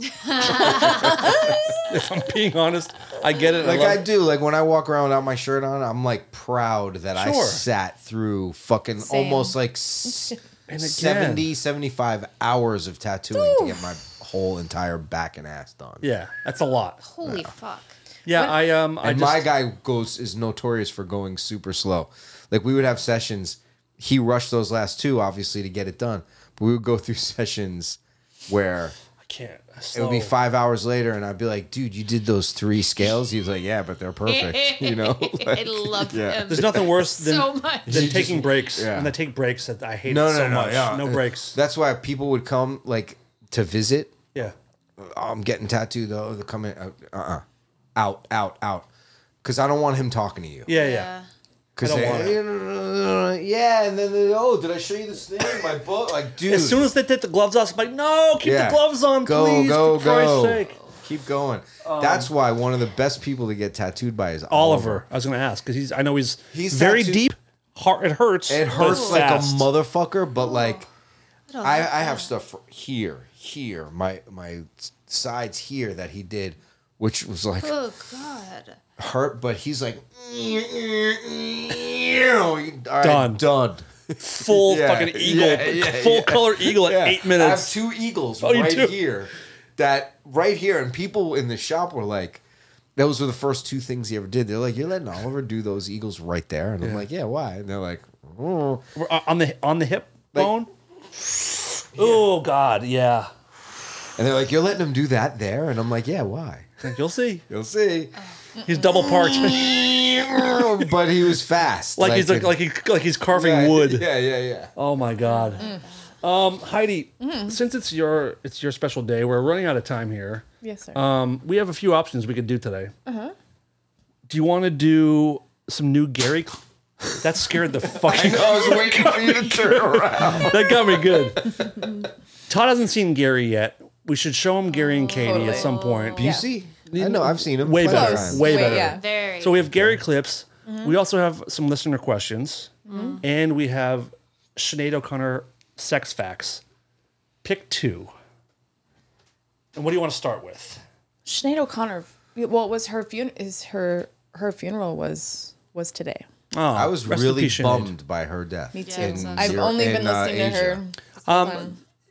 if I'm being honest, I get it. Like I, I love it. do. Like when I walk around without my shirt on, I'm like proud that I Sure. sat through fucking almost like s- again- 70, 75 hours of tattooing to get my whole entire back and ass done. Yeah, that's a lot. Holy fuck. Yeah, I um, I and just, my guy goes is notorious for going super slow. Like we would have sessions. He rushed those last two, obviously, to get it done. But we would go through sessions where I can't. it would be slow. five hours later, and I'd be like, "Dude, you did those three scales." He's like, "Yeah, but they're perfect." You know, I Like, love yeah. him There's nothing worse than so much. than taking breaks. yeah. When they take breaks, that I hate no, it no, so no, much. yeah. No breaks. That's why people would come like to visit. yeah. "Oh, I'm getting tattooed though. They're coming. Uh, uh, out, out, out. Because I don't want him talking to you. yeah, yeah, Yeah. Because I don't they, want yeah, and then they, oh, did I show you this thing in my book? Like, dude, As soon as they take the gloves off, it's like, no, keep Yeah. the gloves on, Go, please, go, for Christ's go. sake. keep going. That's why one of the best people to get tattooed by is Oliver, I was going to ask because he's. I know he's. He's very tattooed- deep. Heart, it hurts. It but hurts it's like a fast. motherfucker, but like, don't I, like I have stuff for here, here, my my sides here that he did, which was like Oh god. hurt, but he's like, all right, Done. done. Full Yeah, fucking eagle, yeah, yeah, full yeah. color eagle at Yeah, eight I have minutes. Oh, two eagles you right do? here. That right here, and people in the shop were like, "Those were the first two things he ever did." They're like, "You're letting Oliver do those eagles right there," and I'm like, "Yeah, why?" And they're like, "Oh, Uh, on the on the hip Like- bone. Oh God, yeah. and they're like, "You're letting him do that there," and I'm like, "Yeah, why?" You'll see. You'll see. He's double parked, like, but he was fast, he's like, it- like he like he's carving yeah, wood. Yeah, yeah, yeah. Oh my God. Um, Heidi, since it's your it's your special day, we're running out of time here. Yes, sir. Um, we have a few options we could do today. Uh-huh. Do you want to do some new Gary? Cl- that scared the fucking. I was waiting for you to turn around. that got me good. Todd hasn't seen Gary yet. We should show him Gary and Katie Totally. at some point. Busey? I know, I've seen him. Way plenty of better. times. Way better. yeah. Very So we have Gary clips. We also have some listener questions, and we have Sinead O'Connor sex facts. Pick two. And what do you want to start with? Sinead O'Connor. Well, it was her fun is her her funeral was was today. Oh, I was rest in really peace, Sinead. bummed by her death. Me too. I've only been uh, listening to her. Um,